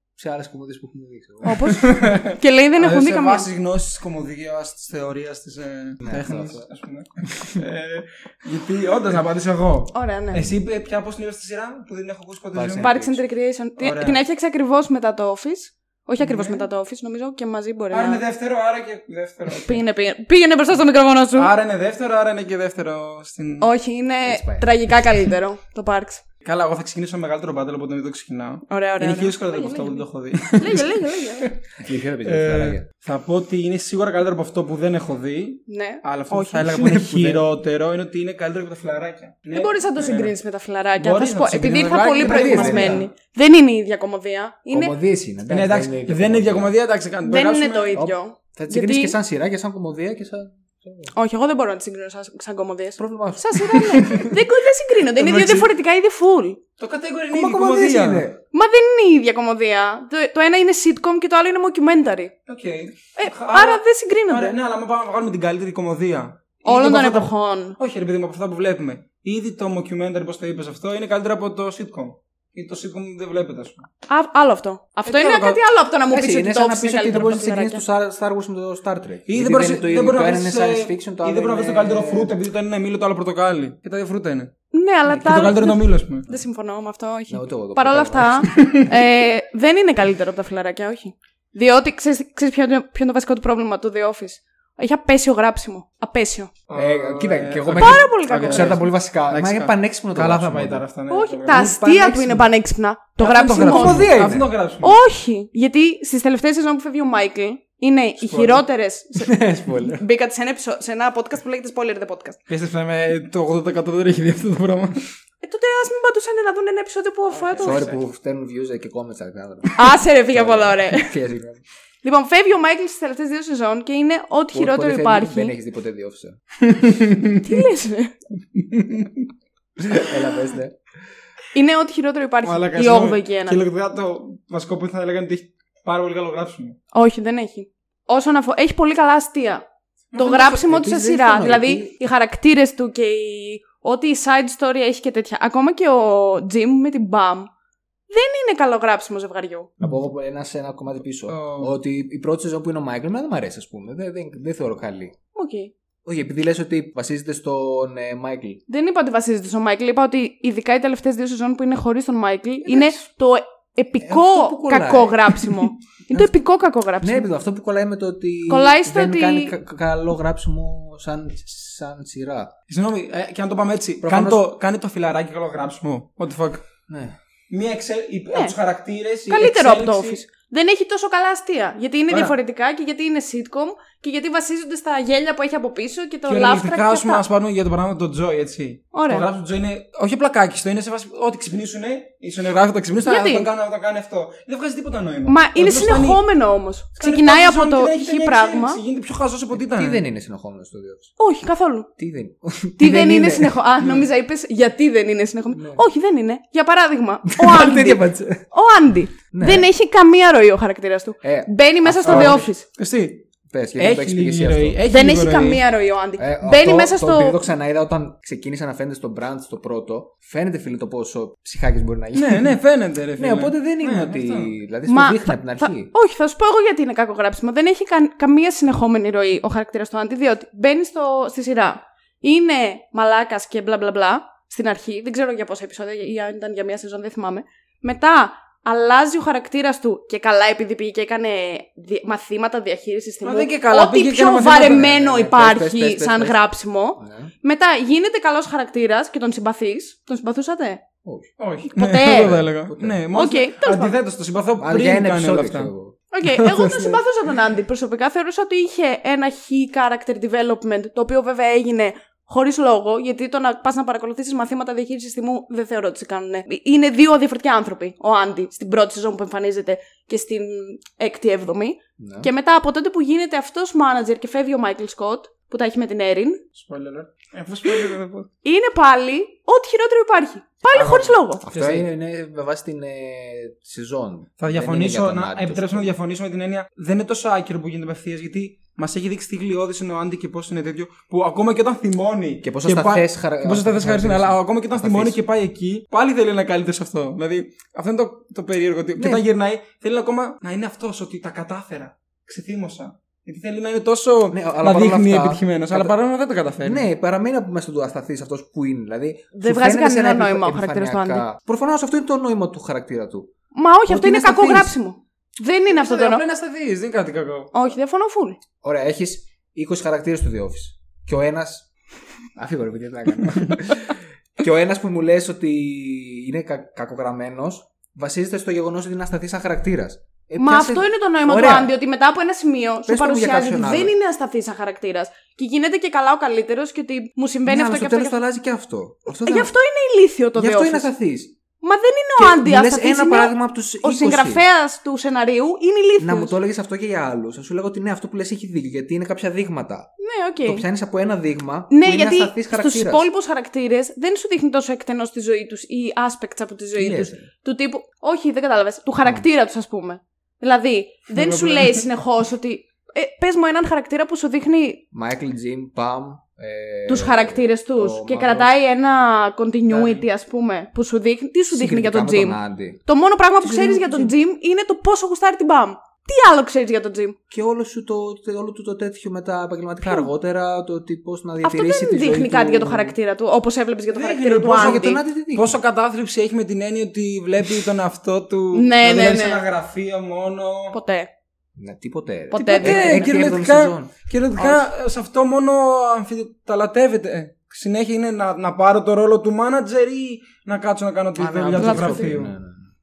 Σε άλλε κομμωδίε που έχουμε δείξει. εγώ. Όπως. και λέει δεν έχουν δει Ε, Σε καμία. βάση γνώση τη κομμωδία, τη θεωρία, τη τέχνη, αυτό. α ε, πούμε. Ε, Γιατί, όντω, να απαντήσω εγώ. Ωραία, ναι. Ε, Εσύ είπε πια πώ την είδε στη σειρά που δεν έχω ακούσει ποτέ. Πάρε ζωή μου. Parks and Recreation. Τι- Ωραία. Την έφτιαξε ακριβώ μετά το Office. Όχι ακριβώ Ναι. μετά το Office, νομίζω και μαζί μπορεί Άρα είναι να. δεύτερο, άρα και δεύτερο. Πήγαινε, πήγαινε, πήγαινε μπροστά στο μικρόφωνο σου. Άρα είναι δεύτερο, άρα είναι και δεύτερο στην. Όχι, είναι Έτσι πάει. τραγικά καλύτερο το Parks. Καλά, εγώ θα ξεκινήσω με μεγαλύτερο μπάντελ, οπότε μην το ξεκινάω. Ωραία, ωραία. είναι ωραία. χίλιο καλύτερο από αυτό, δεν το έχω δει. Λέγε, λέγε, λέγε. Και ποιο έπαιζε, Ε, φιλαράκια. θα πω ότι είναι σίγουρα καλύτερο από αυτό που δεν έχω δει. ναι. Αλλά αυτό Όχι. που θα έλεγα που είναι χειρότερο είναι ότι είναι καλύτερο από τα φιλαράκια. Δεν μπορεί να το συγκρίνει με τα φιλαράκια. Ναι. Μπορείς Θα σου να πω, το συγκρίνεις επειδή με ήρθα τα πολύ φιλαράκια, είναι προετοιμασμένη. ίδια. Δεν είναι η ίδια κομμωδία. Είναι... Κομμωδίες είναι. Ναι, εντάξει, δεν είναι ίδια κομμωδία, εντάξει, κάνε το, Δεν είναι γράψουμε. το ίδιο. Θα τι Γιατί- συγκρίνει και σαν σειρά και σαν κομμωδία και σαν. Όχι, εγώ δεν μπορώ να τη συγκρίνω σαν, σαν κομμωδίε. Πρόβλημα σου. Σαν σειρά, ναι. δεν, δεν συγκρίνονται. Είναι δύο Εντάξει. διαφορετικά είδη full. Το κατέγκορι είναι Μα η κομμωδίες κομμωδία. είναι. Μα δεν είναι η ίδια κομμωδία. Το, το ένα είναι sitcom και το άλλο είναι mockumentary. Οκ. Ε, Άρα- άρα, δεν συγκρίνονται. Ωραία, ναι, αλλά άμα πάμε να βγάλουμε την καλύτερη κομμωδία. Όλων Ήδη των από αυτά τα- εποχών. Όχι, ρε παιδί μου, από αυτά που βλέπουμε. Ήδη το mockumentary, πώ το είπε αυτό, είναι καλύτερο από το sitcom. Γιατί το sitcom δεν βλέπετε, α πούμε. Α, άλλο αυτό. Αυτό Ε, είναι τώρα, κάτι άλλο από το να μου Εντάξει, πει ότι είναι το σαν να Office πεις είναι ότι δεν καλύτερο μπορεί να από τα συγκρίνει του φιλαράκια. Star Wars με το Star Trek. Ή Γιατί δεν μπορεί είναι να το βρει ίδιο. Το ένα είναι βρεις, ε, science fiction, το Ή άλλο. δεν μπορεί να βρει είναι- το καλύτερο φρούτο, επειδή το ένα είναι μήλο, το άλλο πορτοκάλι. Και τα δύο φρούτα είναι. Ναι, Ε, αλλά Και το τα καλύτερο είναι το μήλο, α πούμε. Δεν συμφωνώ με αυτό, όχι. Ναι, ούτε εγώ το Παρ' όλα προκαλώ. αυτά, ε, δεν είναι καλύτερο από τα φιλαράκια, όχι. Διότι ξέρει ποιο, είναι- ποιο είναι το βασικό του πρόβλημα του The Office. Έχει απέσιο γράψιμο. Απέσιο. Ε, Κοίτα, και εγώ Πάρα μέχρι- πολύ κακό. Α, Ξέρω τα πολύ βασικά. Εντάξει, Μα είναι καλά. πανέξυπνο το Καλά θα γράψιμο. πάει τώρα αυτά. ναι. όχι, Το τα γράψουμε. αστεία του είναι πανέξυπνα. Ε, Το Αυτό το γράψιμο. γράψιμο. όχι. Κομμωδία είναι. Αυτό το γράψουμε. όχι. Γιατί στι τελευταίε σεζόν που φεύγει ο Μάικλ είναι οι Spoiler. Ναι, χειρότερε. Spoiler. Μπήκα σε ένα, επεισο- σε ένα podcast που λέγεται Spoiler the Podcast. Πίστεψε με το 80% δεν έχει δει αυτό το πράγμα. Ε, τότε α μην πατούσαν να δουν ένα επεισόδιο που αφορά το. Sorry που φταίνουν views και comments αργότερα. Άσε ρε, φύγε από εδώ, ρε. Φύγε, συγγνώμη. Λοιπόν, φεύγει ο Μάικλ στι τελευταίε δύο σεζόν και είναι ό,τι Πολύ- χειρότερο πολύ φεύγει, Δεν υπάρχει. έχει δει ποτέ The Office. Τι λε, ρε. Έλα, πες, ναι. Είναι ό,τι χειρότερο υπάρχει. Μαλάκα, η συγγνώμη. 8η και ένα. Και λογικά το βασικό που θα έλεγαν ότι έχει πάρα πολύ καλό γράψιμο. Όχι, δεν έχει. Όσον αφορά. Έχει πολύ καλά αστεία. το δεν γράψιμο το- του σε επίσης σειρά. δεν το δηλαδή γιατί- οι χαρακτήρε του και η... ό,τι η side story έχει και τέτοια. Ακόμα και ο Jim με την Bam δεν είναι καλό γράψιμο ζευγαριού. Να πω εγώ ένα, σε ένα κομμάτι πίσω. Oh. Ότι η πρώτη σεζόν που είναι ο Μάικλ, εμένα δεν μου αρέσει, α πούμε. Δεν, δεν, δεν θεωρώ καλή. Οκ. Όχι, επειδή λες ότι βασίζεται στον ε, Μάικλ. Δεν είπα ότι βασίζεται στον Μάικλ. Είπα ότι ειδικά οι τελευταίε δύο σεζόν που είναι χωρί τον Μάικλ είναι το αυτό επικό που κολλάει. κακό γράψιμο. είναι το επικό κακό Ναι, γράψιμο. επειδή αυτό που κολλάει με το ότι. Κολλάει στο δεν ότι- κάνει κα- κα- καλό γράψιμο σαν, σαν σειρά. Συγγνώμη, ε, και αν το πάμε έτσι. Προφανώς- Κάνει το, κάνει το φιλαράκι καλό γράψιμο. What the fuck. Ναι. Μία εξε... η- από του χαρακτήρε. Καλύτερο από το Office. Δεν έχει τόσο καλά αστεία. Γιατί είναι Ωραία. διαφορετικά και γιατί είναι sitcom και γιατί βασίζονται στα γέλια που έχει από πίσω και το Και laugh track. Και ερευνητικά, α πούμε, αυτά. α πάρουμε για το πράγμα το Joy, έτσι. Το Ωραία. γράψιμο του Τζο είναι. Όχι πλακάκι, το είναι σε βάση. Ό,τι ξυπνήσουν, οι σονογράφοι τα ξυπνήσουν. Θα Γιατί? τον κάνω, θα κάνω αυτό. Δεν βγάζει τίποτα νόημα. Μα Απλώς είναι φτάνει- συνεχόμενο όμω. φτάνει Ξεκινάει φτάνει από ζώνη το και δεν έχει χ τελεία πράγμα. εξέλιξη. Γίνεται πιο χαζό από ό,τι ήταν. Τι δεν είναι συνεχόμενο στο διόρθωση. Όχι, καθόλου. Τι δεν Τι δεν είναι συνεχόμενο. Α, νόμιζα είπε γιατί δεν είναι Ναι. συνεχόμενο. Όχι, δεν είναι. Για παράδειγμα, ο Άλλη Άντι. τέτοια πατσέ. Ο Άντι. Ναι. Δεν έχει καμία ροή ο χαρακτήρα του. Ε, Μπαίνει μέσα στο αυτό The όχι. Office. Εσύ. πες, γιατί το Έχει έχεις πει λίγη εσύ ροή. αυτό. Έχει Δεν λίγο έχει ροή. καμία ροή ο Άντι. Ε, Μπαίνει αυτό- μέσα Το επειδή το στο. ξαναείδα όταν ξεκίνησα να φαίνεται στο brand στο πρώτο, φαίνεται φίλε το πόσο ψυχάκες μπορεί να γίνει. Ναι, ναι, φαίνεται ρε φίλε. Ναι, οπότε δεν είναι Ναι, ότι. αυτό. Δηλαδή, σου δείχνει από την θα- αρχή. όχι, θα σου πω εγώ γιατί είναι κακό γράψιμο. Δεν έχει καν- καμία συνεχόμενη ροή ο χαρακτήρα του Άντι, διότι μπαίνει στο, στη σειρά. Είναι μαλάκα και μπλα μπλα μπλα στην αρχή. Δεν ξέρω για πόσα επεισόδια ή αν ήταν για μία σεζόν, δεν θυμάμαι. Μετά αλλάζει ο χαρακτήρα του και καλά επειδή πήγε και έκανε δι- μαθήματα διαχείριση Μα θυμού. δεν και καλά, Ό,τι πήγε και πιο έκανε μαθήματα, βαρεμένο ναι, ναι, ναι. υπάρχει Πες, πες, πες, σαν πες. γράψιμο. Ναι. Μετά γίνεται καλό χαρακτήρα και τον συμπαθεί. Τον συμπαθούσατε. Όχι. Όχι. Ποτέ. Ναι, αυτό θα έλεγα. Ποτέ. Ναι, Οκ, μάλιστα. τέλος πάντων. Αντιθέτω, το συμπαθώ Αλλά πριν για κάνει ένα όλα επεισόδιο ξέρω αυτά. εγώ. Οκ, εγώ τον συμπαθούσα τον Άντι προσωπικά. Θεωρούσα ότι είχε ένα χι character development, το οποίο βέβαια έγινε χωρί λόγο, γιατί το να πα να παρακολουθήσει μαθήματα διαχείριση θυμού δεν θεωρώ ότι σε κάνουν. Είναι δύο διαφορετικοί άνθρωποι. Ο Άντι στην πρώτη σεζόν που εμφανίζεται και στην έκτη-έβδομη. Ναι. Και μετά από τότε που γίνεται αυτό manager και φεύγει ο Μάικλ Σκοτ, που τα έχει με την Έριν, Spoiler. alert. Ε, Αφού spoiler δεν θα πω. είναι πάλι ό,τι χειρότερο υπάρχει. Πάλι χωρί ναι. λόγο. Αυτό είναι, είναι με βάση την ε, σεζόν. Θα Δεν διαφωνήσω, είναι για τον να ε, Άρη, επιτρέψω να τόσο. διαφωνήσω με την έννοια δεν είναι τόσο άκυρο που γίνεται απευθεία γιατί μα έχει δείξει τι γλιώδη είναι ο Άντι και πώ είναι τέτοιο που ακόμα και όταν θυμώνει. Και πόσο σταθές χαρα- και πόσο σταθές χαρακτηρίζει, Αλλά ακόμα και όταν Ασταθείς. θυμώνει και πάει εκεί, πάλι θέλει να καλύτερο σε αυτό. Δηλαδή αυτό είναι το, το περίεργο. ότι- Και Ναι. όταν γυρνάει, θέλει ακόμα να είναι αυτό ότι τα κατάφερα. Ξεθύμωσα. Γιατί θέλει να είναι τόσο. Ναι, αλλά να παρόλα δείχνει αυτά, επιτυχημένο. Αλλά κατα- παρόλα αυτά δεν τα καταφέρει. Ναι, παραμένει από μέσα του ασταθή αυτό που είναι. Δηλαδή, Ε, Δεν σου βγάζει φαίνεται σε κανένα ένα νόημα ο επιφα- χαρακτήρας του επιφανειακά. Προφανώς αυτό είναι το νόημα του χαρακτήρα του. Μα όχι, αυτό Ότι είναι είναι κακό σταθείς. γράψιμο. Δεν είναι αυτό το νο- Απλά είναι ασταθή, δεν είναι κάτι κακό. ναι. Όχι, διαφωνώ φουλ. Ωραία, έχει 20 χαρακτήρε του The Office. Και ο ένα. Αφήγω ρε, παιδιά, τι να κάνω. και ο ένα που μου λε ότι είναι κα- κακογραμμένο βασίζεται στο γεγονό ότι είναι ασταθή σαν Ε, χαρακτήρα. Μα αυτό είναι το νόημα Ωραία. του Άντι, ότι μετά από ένα σημείο σου Πες το μου για παρουσιάζει ότι κάποιον δεν άλλο. είναι ασταθή σαν χαρακτήρα. Και γίνεται και καλά ο καλύτερο και ότι μου συμβαίνει ναι, αυτό αλλά και στο αυτό. Και... τέλο το αλλάζει και αυτό. Αυτό αυτό. Ε, θα- Γι' αυτό είναι ηλίθιο το Γι' The αυτό είναι Office. ασταθή. Μα δεν είναι ο Άντι ασταθή. ένα παράδειγμα από του. Ο συγγραφέα του σεναρίου είναι Να ηλίθιο. μου το έλεγε αυτό και για άλλου. Θα σου λέγω ότι ναι, αυτό που λε έχει δίκιο. Γιατί είναι κάποια δείγματα. Ναι, οκ. Το πιάνει από ένα δείγμα Ναι, που είναι γιατί ασταθή στου χαρακτήρα. υπόλοιπου χαρακτήρε δεν σου δείχνει τόσο εκτενώ τη ζωή του ή aspects από τη ζωή του. Του τύπου. Όχι, δεν κατάλαβε. Του χαρακτήρα του, α πούμε. Δηλαδή, δεν Εγώ σου πλέον. λέει συνεχώ ότι. Ε, Πε μου έναν χαρακτήρα που σου δείχνει Μάικλ, Τζιμ, Παμ. ε, του χαρακτήρε του το και μαύρο- Ναι. κρατάει ένα continuity, α πούμε, που σου δείχνει. Τι σου δείχνει για τον Συγκριτικά με Jim. Άντι. Το μόνο πράγμα που Τι ξέρει δείχνει για για τον τον Jim είναι το πόσο γουστάρει την μπαμ. Τι άλλο ξέρει για τον Jim. και όλο, σου το, το- όλο του το τέτοιο με τα επαγγελματικά αργότερα, το ότι πώ να Αυτό διατηρήσει δεν τη ζωή δείχνει του. κάτι για τον χαρακτήρα του, όπω έβλεπε για τον Δεν χαρακτήρα δείχνει του πόσο Άντι. Για τον Άντι δεν δείχνει. Πόσο κατάθλιψη έχει με την έννοια ότι βλέπει τον αυτό του Ναι, να ναι, δουλεύει σε ναι. ένα γραφείο μόνο. Ποτέ. Ναι, τίποτε. ρε. Ποτέ Έκτη- δεν Ναι, είναι. έκτη- και έβδομη κυριολεκτικά, σεζόν. κυριολεκτικά σε αυτό μόνο αμφιταλατεύεται. Ε, Συνέχεια είναι να, να πάρω το ρόλο του μάνατζερ ή να κάτσω να κάνω τη Α, ναι, δουλειά αυτό του ναι, γραφείου. ναι, ναι.